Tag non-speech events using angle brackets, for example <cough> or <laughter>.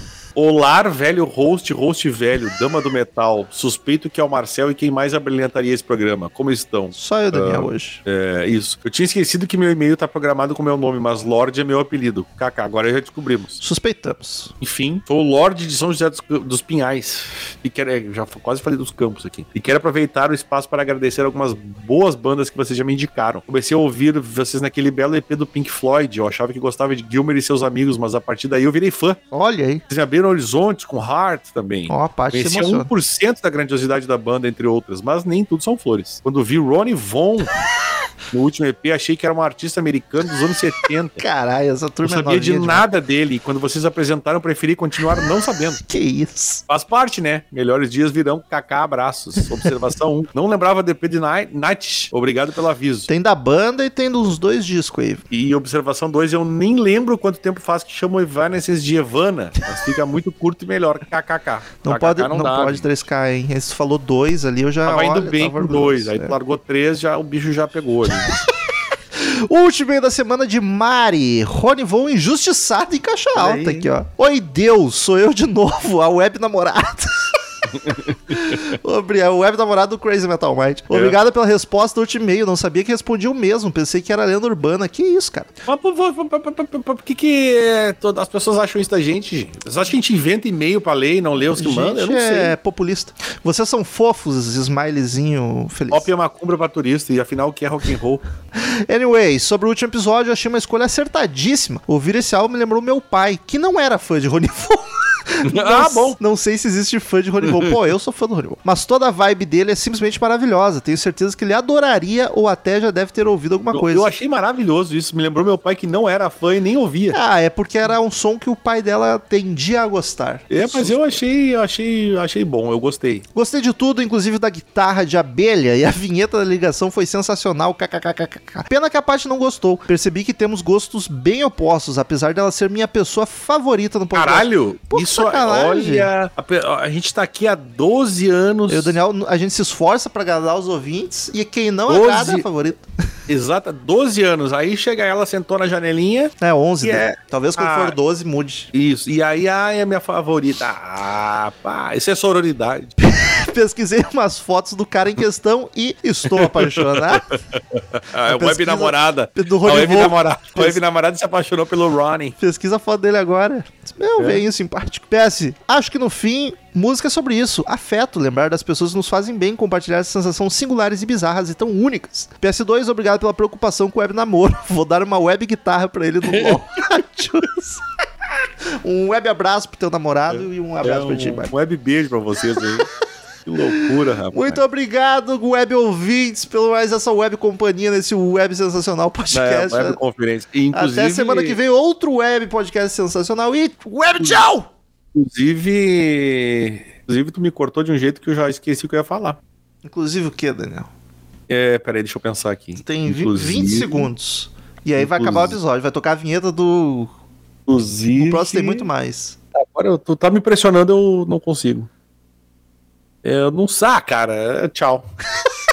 Olar, velho host, host velho, dama do metal. Suspeito que é o Marcel e quem mais abrilhantaria esse programa. Como estão? Só eu, Daniel, Ah. hoje. É, isso. Eu tinha esquecido que meu e-mail tá programado com meu nome, mas Lorde é meu apelido. KK, agora já descobrimos. Suspeitamos. Enfim, sou o Lorde de São José dos, dos Pinhais. E quero, é, já quase falei dos campos aqui. E quero aproveitar o espaço para agradecer algumas boas bandas que vocês já me indicaram. Comecei a ouvir vocês naquele belo EP do Pink Floyd. Eu achava que gostava de Gilmer e seus amigos, mas a partir daí eu virei fã. Olha aí. Vocês me abriram horizontes com Heart também. Ó, a parte se Conheci emociona. 1% da grandiosidade da banda, entre outras, mas nem tudo são flores. Quando vi Ronnie Von no último EP, achei que era um artista americano dos anos 70. Caralho, essa Não turma é sabia de novinha demais. nada dele. e Quando vocês apresentaram, preferi continuar não sabendo. <laughs> Que isso? Faz parte, né? Melhores dias virão Kaká abraços. Observação 1. Não lembrava do EP de Night. Obrigado pelo aviso. Tem da banda e tem dos dois discos aí. E observação 2, eu nem lembro quanto tempo faz que chamam Evanescence de Evana, mas fica muito curto e melhor. KKK. Não KKK pode, não, dá, pode 3K, hein? Esse falou dois ali, eu já. Tava indo olha, bem tava com orgulhoso, dois. Aí é. tu largou três, já, o bicho já pegou ali. O <laughs> último da semana de Mari. Rony Von injustiçado em caixa alta aqui, ó. Oi, Deus, sou eu de novo, a web namorada. <laughs> Obri- o web namorado do Crazy Metal Mind. É. Obrigado pela resposta do último e-mail. Não sabia que respondia o mesmo. Pensei que era lenda urbana. Que isso, cara? Mas por, que, que é, todas as pessoas acham isso da gente? gente? Vocês acham que a gente inventa e-mail pra ler e não lê os que mandam? Eu não é sei. populista. Vocês são fofos, smilezinho feliz. Pop é macumba pra turista e afinal o que é rock and roll? <laughs> Anyway, sobre o último episódio, eu achei uma escolha acertadíssima. Ouvir esse álbum me lembrou meu pai, que não era fã de Rony Von. Ah, <laughs> Não- bom. Não sei se existe fã de Von. Pô, eu sou fã do Von. Mas toda a vibe dele é simplesmente maravilhosa. Tenho certeza que ele adoraria ou até já deve ter ouvido alguma Eu, coisa. eu achei maravilhoso isso. Me lembrou meu pai que não era fã e nem ouvia. Ah, é porque era um som que o pai dela tendia a gostar. É, mas eu achei, eu achei, achei bom, eu gostei. Gostei de tudo, inclusive da guitarra de abelha e a vinheta da ligação foi sensacional. kkkk. Pena que a Paty não gostou. Percebi que temos gostos bem opostos, apesar dela ser minha pessoa favorita no podcast. Caralho, Pô, isso é, sacanagem. olha, a, a gente tá aqui há 12 anos. Eu e o Daniel, a gente se esforça pra agradar os ouvintes e quem não Doze- agrada é a favorita. Exata, 12 anos. Aí chega ela, sentou na janelinha. É 11, E né? é- Talvez quando Ah. for 12 mude. Isso. E aí, ai, é minha favorita. Ah, pá, isso é sororidade. <laughs> Pesquisei umas fotos do cara em questão e estou apaixonado. <laughs> Ah, é web namorada. do a Rony web namorada. A web namorada se apaixonou pelo Ronnie. Pesquisa a foto dele agora. Meu, É. velhinho simpático. PS, acho que no fim, música é sobre isso. Afeto, lembrar das pessoas nos fazem bem, compartilhar essas sensações singulares e bizarras e tão únicas. PS2, obrigado pela preocupação com o web namoro. <laughs> Vou dar uma web guitarra pra ele no <laughs> LOL. Um web abraço pro teu namorado e um abraço É pra ti, um, um web beijo pra vocês aí. <laughs> que loucura, rapaz. Muito obrigado, web ouvintes, pelo mais essa web companhia nesse web sensacional É, podcast. web conferência. E, Inclusive, Até semana que vem, outro web podcast sensacional. E web tchau! Inclusive, inclusive, tu me cortou de um jeito que eu já esqueci o que eu ia falar. Inclusive o que, Daniel? É, peraí, deixa eu pensar aqui. Tem vi- Inclusive- 20 segundos. E aí vai acabar o episódio. Vai tocar a vinheta do. Inclusive. O próximo tem muito mais. Agora eu- tu tá me pressionando, eu não consigo. Eu não sei, cara. é, Tchau.